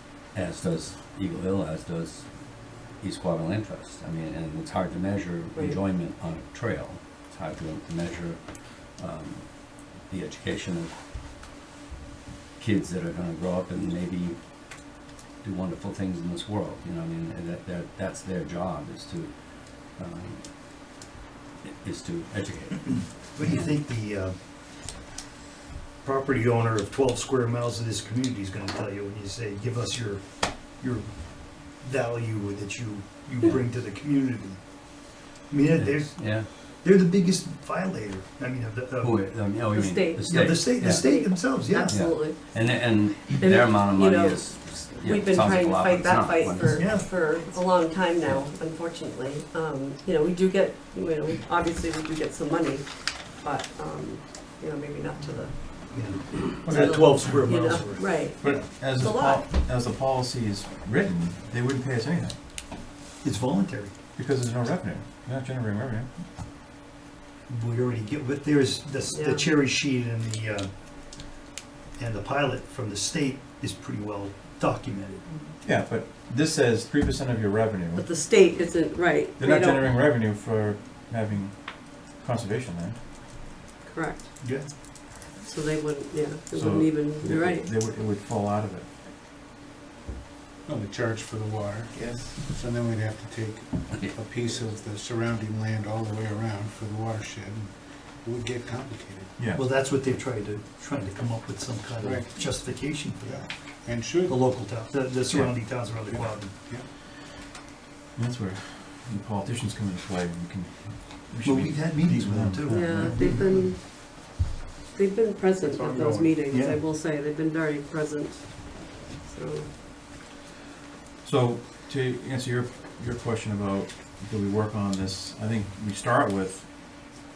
As does Eagle Hill, as does East Quabbin Land Trust. I mean, and it's hard to measure Right. enjoyment on a trail. It's hard to to measure um, the education of kids that are gonna grow up and maybe do wonderful things in this world, you know, I mean, and that, that, that's their job is to, um, i- is to educate. What do you think the uh, property owner of 12 square miles of this community is going to tell you when you say, "Give us your your value that you you Yeah. bring to the community"? I mean, they're- they're Yeah, they're the biggest violator. I mean, of the of, who, I mean, oh, you The mean, state. the yeah, the state, state, yeah. the state themselves. Yeah. Absolutely. And, and And, their amount of you money know, is, yeah, We've been sounds like trying a to lot, but fight it's that not. fight When for, it's- Yeah. for a long time now, unfortunately. Um, You know, we do get, you know, obviously we do get some money, but, um, you know, maybe not to the, Yeah. Well, That that- 12 square you miles know, worth. right. But as It's the, a lot. pol- as the policy is written, they wouldn't pay us anything, It's voluntary. because there's no revenue, you're not generating revenue. We already get, but there's, this- the Yeah. cherry sheet and the, uh, and the pilot from the state is pretty well documented. Yeah, but this says three percent of your revenue, But the state isn't, right. they're They not don't- generating revenue for having conservation land. Correct. Yeah. So they wouldn't, yeah, they So- wouldn't even, you're right. They would, it would fall out of it. No, we charge for the water. Yes. So then we'd have to take a piece of the surrounding land all the way around for the watershed. and It would get complicated, Yeah, Well, that's what they're trying to, trying to come up with some kind of Right. justification for that. and should. The local town, the, the surrounding towns around the quad. that's where the politicians come into play, we can, we Well, should we've be, had meetings with them too. Yeah, they've been, they've been present It's at those ongoing. meetings, Yeah. I will say. They've been very present, so. so, to answer your, your question about, do we work on this, I think we start with,